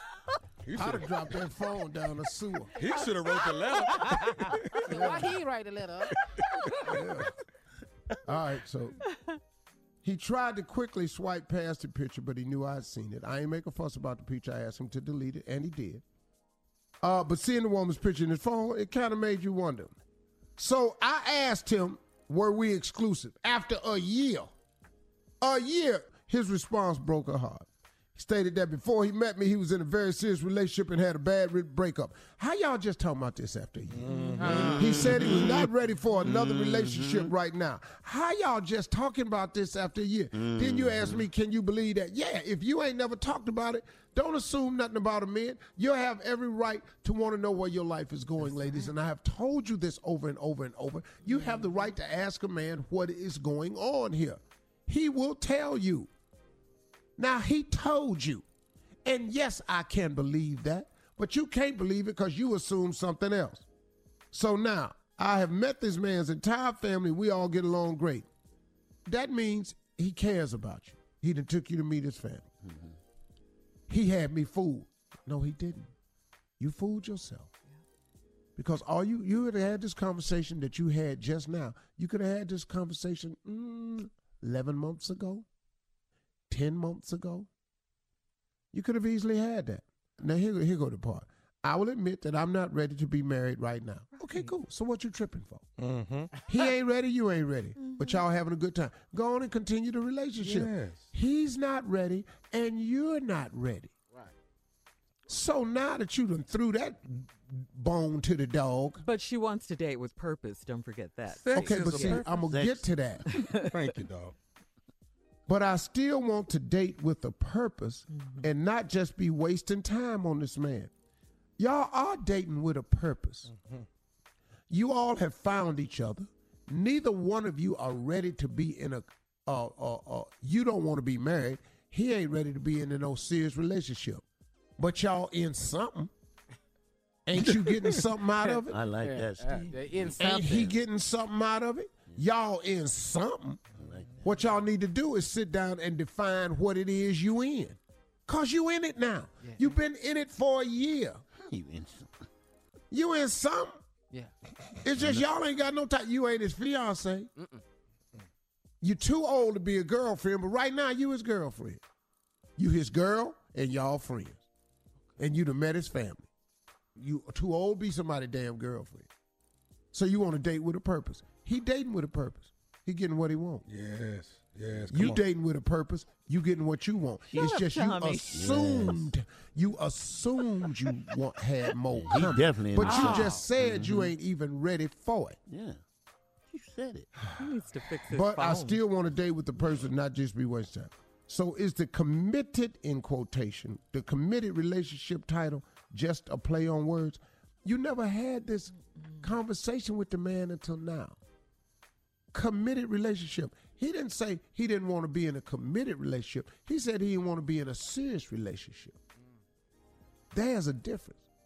I'd have dropped that phone down the sewer. He should have wrote the letter. Why he write a letter? All right, so he tried to quickly swipe past the picture, but he knew I'd seen it. I ain't make a fuss about the picture. I asked him to delete it, and he did. Uh, but seeing the woman's picture in his phone, it kind of made you wonder. So I asked him, were we exclusive? After a year, a year, his response broke her heart. Stated that before he met me, he was in a very serious relationship and had a bad re- breakup. How y'all just talking about this after a year? Mm-hmm. He said he was not ready for another relationship right now. How y'all just talking about this after a year? Then you ask me, can you believe that? Yeah, if you ain't never talked about it, don't assume nothing about a man. You have every right to want to know where your life is going, ladies. And I have told you this over and over and over. You have the right to ask a man what is going on here. He will tell you. Now, he told you. And yes, I can believe that, but you can't believe it because you assume something else. So now, I have met this man's entire family. We all get along great. That means he cares about you. He done took you to meet his family. He had me fooled. No, he didn't. You fooled yourself. Because all you you would have had this conversation that you had just now. You could have had this conversation mm, eleven months ago, ten months ago. You could have easily had that. Now here here go the part. I will admit that I'm not ready to be married right now. Okay, cool. So what you tripping for? Mm-hmm. He ain't ready, you ain't ready. But y'all having a good time. Go on and continue the relationship. Yes. He's not ready, and you're not ready. Right. So now that you done threw that bone to the dog. But she wants to date with purpose. Don't forget that. Okay, but see, I'm gonna get to that. Thank you, dog. But I still want to date with a purpose and not just be wasting time on this man. Y'all are dating with a purpose. You all have found each other. Neither one of you are ready to be in a. Uh, uh, uh, you don't want to be married. He ain't ready to be in a no serious relationship. But y'all in something. Ain't you getting something out of it? I like Yeah, that, Steve. they in Ain't he getting something out of it? Y'all in something. What y'all need to do is sit down and define what it is you in. Cause you in it now. You've been in it for a year. You in something. You in something. Yeah. It's just y'all ain't got no time. You ain't his fiance. You too old to be a girlfriend, but right now you his girlfriend. You his girl and y'all friends. And you done met his family. You too old to be somebody damn girlfriend. So you want to date with a purpose. He dating with a purpose. He getting what he want. Yes, yes. You on. dating with a purpose. You getting what you want. Shut it's up, just Tommy. you assumed. You assumed you want had more. He coming. definitely But you just said you mm-hmm. ain't even ready for it. Yeah. You said it. He needs to fix his But phone. I still want to date with the person, not just be wasting time. So is the committed in quotation, the committed relationship title just a play on words? You never had this conversation with the man until now. Committed relationship. He didn't say he didn't want to be in a committed relationship. He said he didn't want to be in a serious relationship. There's a difference.